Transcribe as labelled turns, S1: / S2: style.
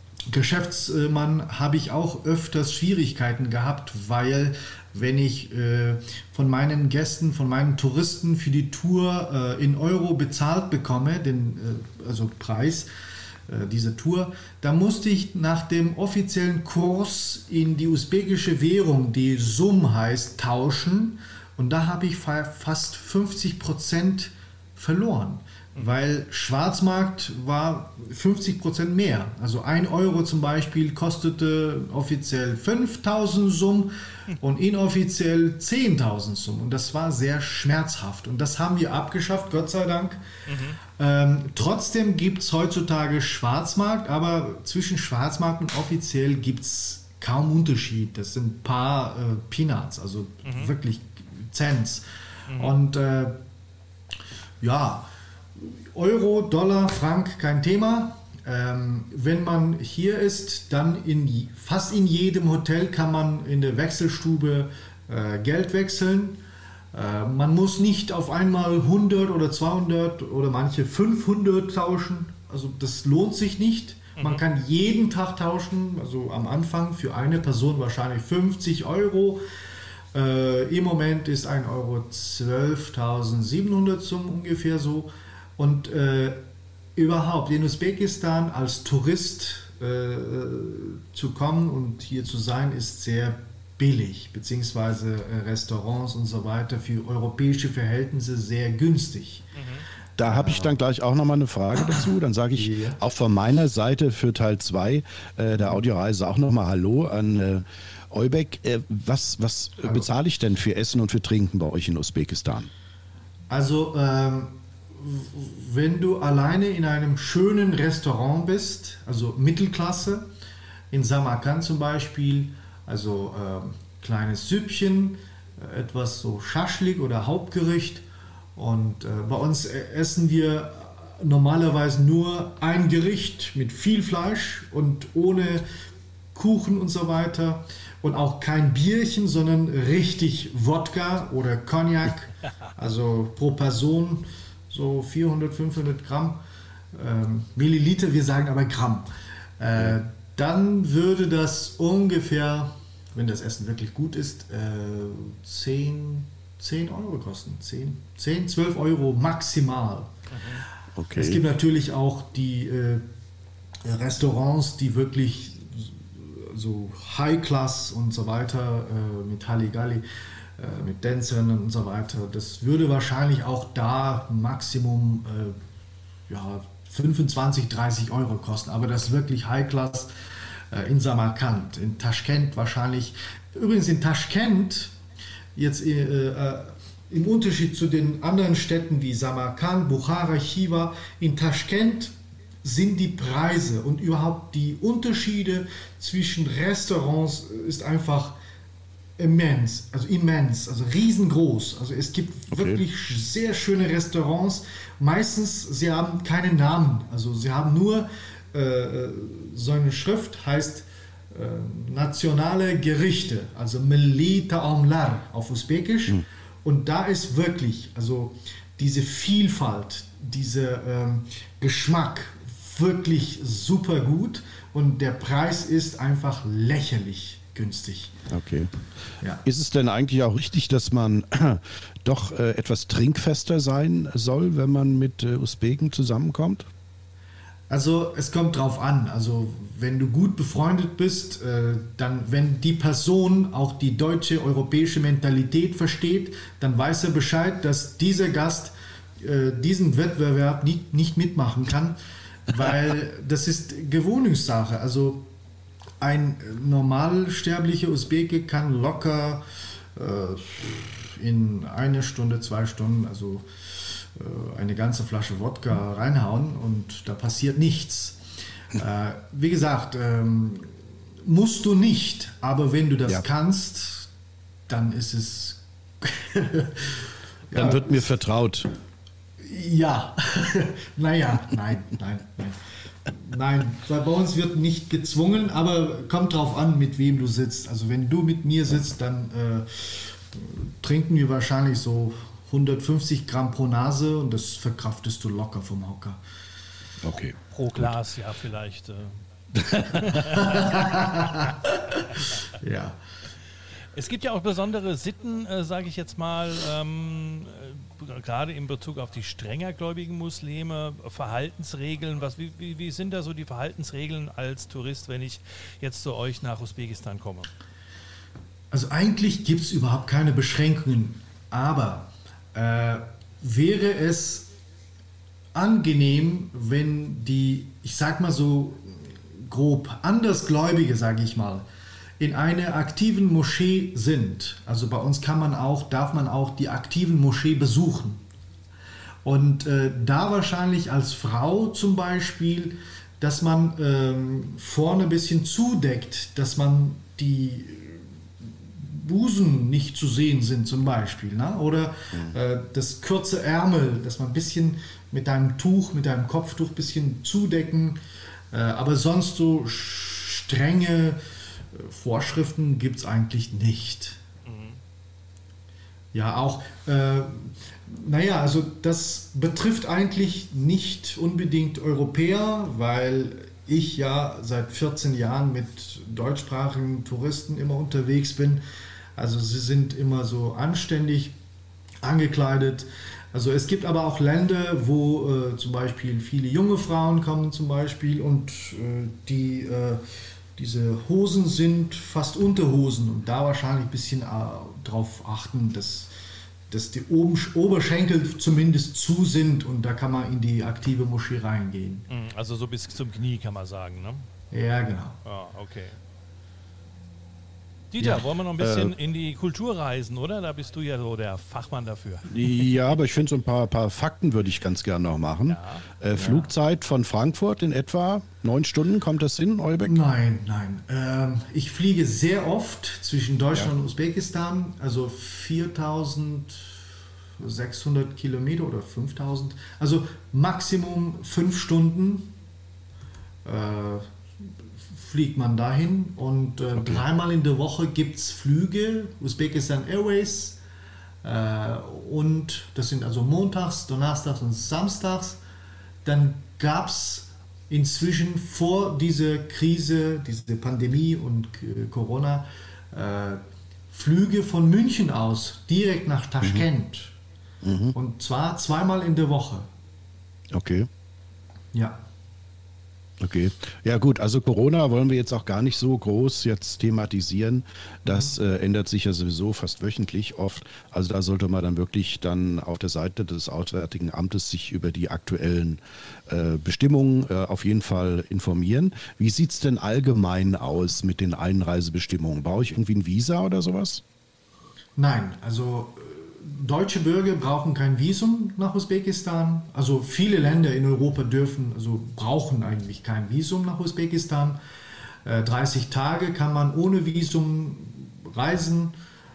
S1: Geschäftsmann habe ich auch öfters Schwierigkeiten gehabt, weil wenn ich äh, von meinen Gästen, von meinen Touristen für die Tour äh, in Euro bezahlt bekomme, den äh, also Preis, diese Tour, da musste ich nach dem offiziellen Kurs in die usbekische Währung, die Sum heißt, tauschen. Und da habe ich fast 50 Prozent verloren weil Schwarzmarkt war 50 Prozent mehr. Also ein Euro zum Beispiel kostete offiziell 5000 Summen und inoffiziell 10.000 Summen. Und das war sehr schmerzhaft. Und das haben wir abgeschafft, Gott sei Dank. Mhm. Ähm, trotzdem gibt es heutzutage Schwarzmarkt, aber zwischen Schwarzmarkt und offiziell gibt es kaum Unterschied. Das sind ein paar äh, Peanuts, also mhm. wirklich Cents. Mhm. Und äh, ja, Euro, Dollar, Frank kein Thema. Ähm, wenn man hier ist, dann in fast in jedem Hotel kann man in der Wechselstube äh, Geld wechseln. Äh, man muss nicht auf einmal 100 oder 200 oder manche 500 tauschen. Also das lohnt sich nicht. Man mhm. kann jeden Tag tauschen, also am Anfang für eine Person wahrscheinlich 50 Euro. Äh, Im Moment ist ein Euro 12.700 zum ungefähr so. Und äh, überhaupt in Usbekistan als Tourist äh, zu kommen und hier zu sein, ist sehr billig, beziehungsweise äh, Restaurants und so weiter für europäische Verhältnisse sehr günstig.
S2: Da habe ich dann gleich auch nochmal eine Frage dazu. Dann sage ich ja. auch von meiner Seite für Teil 2 äh, der Audioreise auch nochmal Hallo an äh, Eubek. Äh, was was bezahle ich denn für Essen und für Trinken bei euch in Usbekistan?
S1: Also ähm, wenn du alleine in einem schönen Restaurant bist, also Mittelklasse, in Samarkand zum Beispiel, also äh, kleines Süppchen, äh, etwas so Schaschlik oder Hauptgericht. Und äh, bei uns äh, essen wir normalerweise nur ein Gericht mit viel Fleisch und ohne Kuchen und so weiter. und auch kein Bierchen, sondern richtig Wodka oder Cognac, also pro Person so 400, 500 Gramm, ähm, Milliliter, wir sagen aber Gramm. Äh, dann würde das ungefähr, wenn das Essen wirklich gut ist, äh, 10, 10 Euro kosten. 10, 10, 12 Euro maximal.
S2: Okay.
S1: Es gibt natürlich auch die äh, Restaurants, die wirklich so High Class und so weiter äh, mit Halligalli, äh, mit Dancern und so weiter. Das würde wahrscheinlich auch da Maximum äh, ja, 25, 30 Euro kosten. Aber das ist wirklich High Class äh, in Samarkand. In Taschkent wahrscheinlich. Übrigens in Taschkent, jetzt äh, äh, im Unterschied zu den anderen Städten wie Samarkand, Bukhara, Chiva, in Taschkent sind die Preise und überhaupt die Unterschiede zwischen Restaurants ist einfach immens, also immens, also riesengroß. Also es gibt
S2: Okay.
S1: wirklich sehr schöne Restaurants. Meistens, sie haben keinen Namen, also sie haben nur äh, so eine Schrift, heißt äh, nationale Gerichte, also Milli Ta'amlar auf Usbekisch. Und da ist wirklich, also diese Vielfalt, dieser ähm, Geschmack wirklich super gut und der Preis ist einfach lächerlich günstig.
S2: Okay.
S1: Ja.
S2: Ist es denn eigentlich auch richtig, dass man doch äh, etwas trinkfester sein soll, wenn man mit äh, Usbeken zusammenkommt?
S1: Also es kommt drauf an. Also wenn du gut befreundet bist, äh, dann wenn die Person auch die deutsche europäische Mentalität versteht, dann weiß er Bescheid, dass dieser Gast diesen Wettbewerb nicht, nicht mitmachen kann, weil das ist Gewohnungssache. Also ein normalsterblicher Usbeke kann locker äh, in eine Stunde, zwei Stunden, also äh, eine ganze Flasche Wodka reinhauen und da passiert nichts. Äh, wie gesagt, ähm, musst du nicht, aber wenn du das
S2: Ja.
S1: kannst, dann ist es.
S2: Dann
S1: Ja,
S2: wird mir vertraut.
S1: ja, naja, nein, nein, nein. Nein, weil bei uns wird nicht gezwungen, aber kommt drauf an, mit wem du sitzt. Also wenn du mit mir sitzt, dann äh, trinken wir wahrscheinlich so 150 Gramm pro Nase und das verkraftest du locker vom Hocker.
S2: Okay.
S3: Pro Glas, ja, vielleicht. Äh.
S1: Ja.
S3: Es gibt ja auch besondere Sitten, äh, sage ich jetzt mal, ähm, äh, gerade in Bezug auf die strenger gläubigen Muslime, Verhaltensregeln. Was, wie, wie, wie sind da so die Verhaltensregeln als Tourist, wenn ich jetzt zu euch nach Usbekistan komme?
S1: Also eigentlich gibt es überhaupt keine Beschränkungen, aber äh, wäre es angenehm, wenn die, ich sag mal so grob, Andersgläubige, sage ich mal, in einer aktiven Moschee sind. Also bei uns kann man auch, darf man auch die aktiven Moschee besuchen. Und äh, da wahrscheinlich als Frau zum Beispiel, dass man ähm, vorne ein bisschen zudeckt, dass man die Busen nicht zu sehen sind zum Beispiel. Ne? Oder äh, das kurze Ärmel, dass man ein bisschen mit einem Tuch, mit einem Kopftuch ein bisschen zudecken. Äh, aber sonst so strenge Vorschriften gibt es eigentlich nicht. Ja, auch, äh, naja, also das betrifft eigentlich nicht unbedingt Europäer, weil ich ja seit 14 Jahren mit deutschsprachigen Touristen immer unterwegs bin. Also sie sind immer so anständig angekleidet. Also es gibt aber auch Länder, wo äh, zum Beispiel viele junge Frauen kommen zum Beispiel und äh, die äh, diese Hosen sind fast Unterhosen und da wahrscheinlich ein bisschen äh, drauf achten, dass, dass die Oberschenkel zumindest zu sind und da kann man in die aktive Moschee reingehen.
S3: Mhm, Also so bis zum Knie kann man sagen, ne?
S1: Ja, genau.
S3: Ja, okay. Dieter,
S1: Ja.
S3: wollen wir noch ein bisschen in die Kultur reisen, oder? Da bist du ja so der Fachmann dafür.
S2: Ja, aber ich finde so ein paar, paar Fakten würde ich ganz gerne noch machen. Äh, Flugzeit von Frankfurt in etwa neun Stunden, kommt das hin, Eubeck?
S1: Nein, nein. Ähm, ich fliege sehr oft zwischen Deutschland und Usbekistan, also 4600 Kilometer oder 5000. Also Maximum fünf Stunden. Äh, fliegt man dahin und äh, okay. dreimal in der Woche gibt es Flüge, Usbekistan Airways äh, und das sind also montags, donnerstags und samstags. Dann gab es inzwischen vor dieser Krise, diese Pandemie und äh, Corona, äh, Flüge von München aus direkt nach Taschkent. Mhm. Mhm. Und zwar zweimal in der Woche.
S2: Okay.
S1: Ja.
S2: Okay. Ja gut, also Corona wollen wir jetzt auch gar nicht so groß jetzt thematisieren. Das äh, ändert sich ja sowieso fast wöchentlich oft. Also da sollte man dann wirklich dann auf der Seite des Auswärtigen Amtes sich über die aktuellen äh, Bestimmungen äh, auf jeden Fall informieren. Wie sieht es denn allgemein aus mit den Einreisebestimmungen? Brauche ich irgendwie ein Visa oder sowas?
S1: Nein, also deutsche Bürger brauchen kein Visum nach Usbekistan. Also viele Länder in Europa dürfen, also brauchen eigentlich kein Visum nach Usbekistan. 30 äh, Tage kann man ohne Visum reisen.